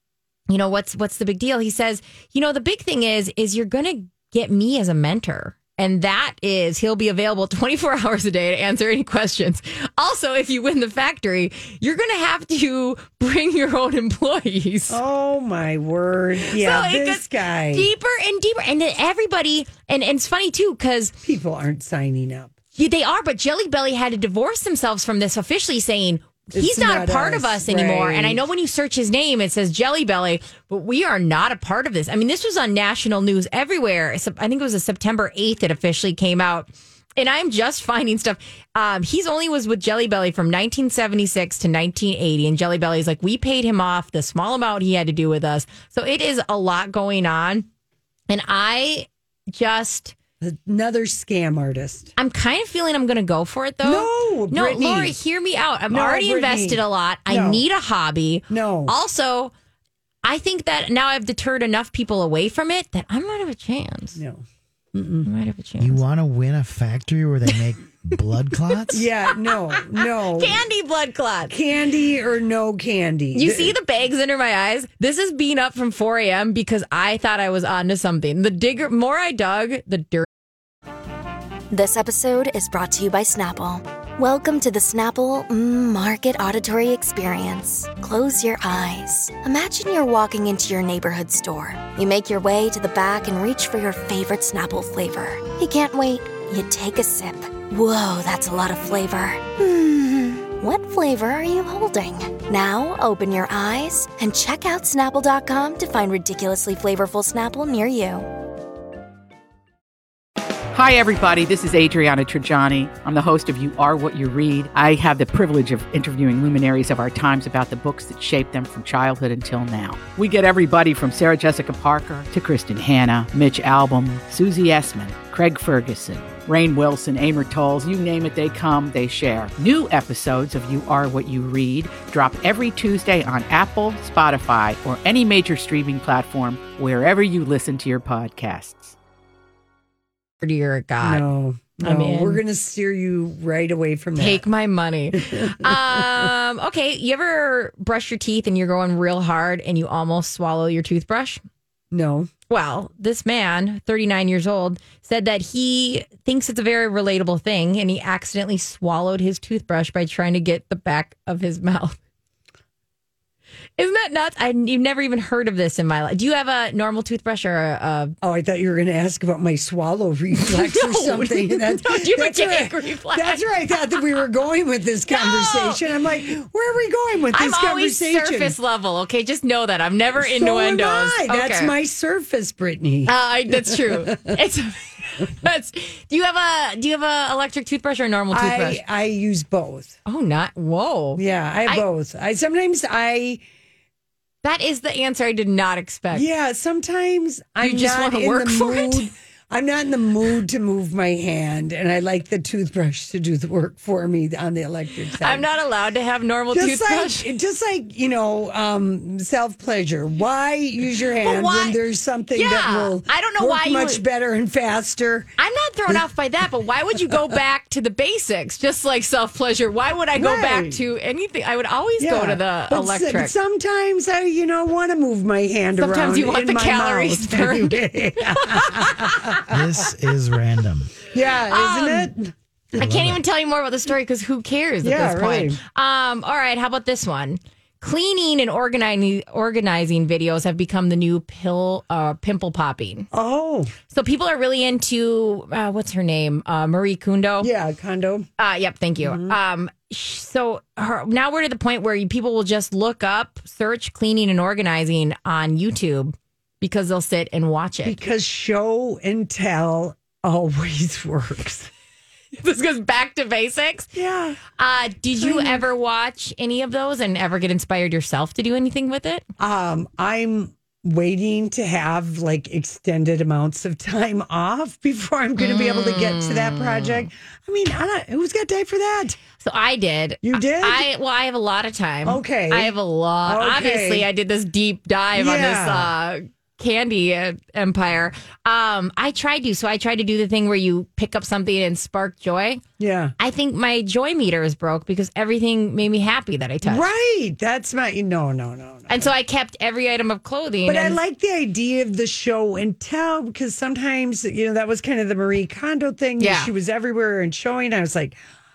you know what's what's the big deal? He says, you know, the big thing is is you're gonna get me as a mentor. And that is, he'll be available 24 hours a day to answer any questions. Also, if you win the factory, you're going to have to bring your own employees. Oh my word. Yeah. it this gets guy. Deeper and deeper. And then everybody, and, and it's funny too, because People aren't signing up. yeah, they are, but Jelly Belly had to divorce themselves from this officially saying he's It's not, not a part of us, us anymore. right. And I know when you search his name, it says Jelly Belly, but we are not a part of this. I mean, this was on national news everywhere. So- I think it was a September 8th it officially came out. And I'm just finding stuff. Um, he's only was with Jelly Belly from 1976 to 1980. And Jelly Belly's like, we paid him off the small amount he had to do with us. So it is a lot going on. And I just. Another scam artist. I'm kind of feeling I'm going to go for it though. No, no, Brittany. Lori, hear me out. I'm No, already Brittany. invested a lot. No. I need a hobby. No. Also, I think that now I've deterred enough people away from it that I might have a chance. No. You might have a chance. You want to win a factory where they make blood clots? Yeah, no, no. Candy blood clots. candy or no candy. You see the bags under my eyes? This is being up from 4 a.m. because I thought I was onto something. The digger, more I dug, the dirt. This episode is brought to you by Snapple. Welcome to the Snapple mm, Market Auditory Experience. Close your eyes. Imagine you're walking into your neighborhood store. You make your way to the back and reach for your favorite Snapple flavor. You can't wait. You take a sip. Whoa, that's a lot of flavor. Hmm. What flavor are you holding? Now open your eyes and check out Snapple.com to find ridiculously flavorful Snapple near you. Hi, everybody. This is Adriana Trajani. I'm the host of You Are What You Read. I have the privilege of interviewing luminaries of our times about the books that shaped them from childhood until now. We get everybody from Sarah Jessica Parker to Kristen Hanna, Mitch Albom, Susie Essman, Craig Ferguson, Rain Wilson, Amor Tolls, you name it, they come, they share. New episodes of You Are What You Read drop every Tuesday on Apple, Spotify, or any major streaming platform wherever you listen to your podcasts. Dear God. No, no, I'm in. we're gonna steer you right away from that. Take my money. um, okay, you ever brush your teeth and you're going real hard and you almost swallow your toothbrush? no, Well, this man, 39 years old, said that he thinks it's a very relatable thing and he accidentally swallowed his toothbrush by trying to get the back of his mouth. Isn't that nuts? I, you've never even heard of this in my life. Do you have a normal toothbrush or a, a Oh, I thought you were going to ask about my swallow reflex or No. something. No, do you have a that's where I- gag reflex? That's where I thought that we were going with this conversation. I'm like, where are we going with this I'm always conversation? surface level. Okay, just know that I'm never So am innuendos. I. That's Okay. my surface, Brittany. Uh, I- that's true. It's that's. Do you have a Do you have a electric toothbrush or a normal toothbrush? I, I use both. oh, not whoa. Yeah, I have I- both. I sometimes I That is the answer I did not expect. yeah, sometimes I'm just not wanna in work the for it? mood. I'm not in the mood to move my hand and I like the toothbrush to do the work for me on the electric side. I'm not allowed to have normal just toothbrush. like just like you know um self pleasure why use your hand why- when there's something that Yeah, will I don't know work why you much would- better and faster I'm not thrown off by that, but why would you go back to the basics? Just like self pleasure. Why would I go back Right. to anything? I would always go to the but s- electric. sometimes i you know want to move my hand around Sometimes you want in the my calories mouth. burned. This is random. yeah isn't Um, it I can't even tell you more about the story because who cares at Yeah, this point? Um, all right, how about this one? Cleaning and organizing organizing videos have become the new pill uh, pimple popping. oh So people are really into uh, what's her name, uh, Marie Kondo. yeah condo Uh, yep, thank you. Um, sh- so her, now we're to the point where you, people will just look up, search cleaning and organizing on YouTube because they'll sit and watch it. because show and tell always works this goes back to basics. yeah Uh, did you ever watch any of those and ever get inspired yourself to do anything with it? Um, I'm waiting to have like extended amounts of time off before I'm going to be able to get to that project. Mm. I mean, I don't, who's got time for that? So I did. You did? I well, I have a lot of time. Okay. I have a Okay. lot. Obviously, I did this deep dive on this Yeah. uh, candy uh, empire. Um, I tried to. So I tried to do the thing where you pick up something and spark joy. Yeah. I think my joy meter is broke because everything made me happy that I touched. Right. That's my, no, no, no, no. And so I kept every item of clothing. But I and like the idea of the show and tell because sometimes, you know, that was kind of the Marie Kondo thing. Yeah. She was everywhere and showing. I was like,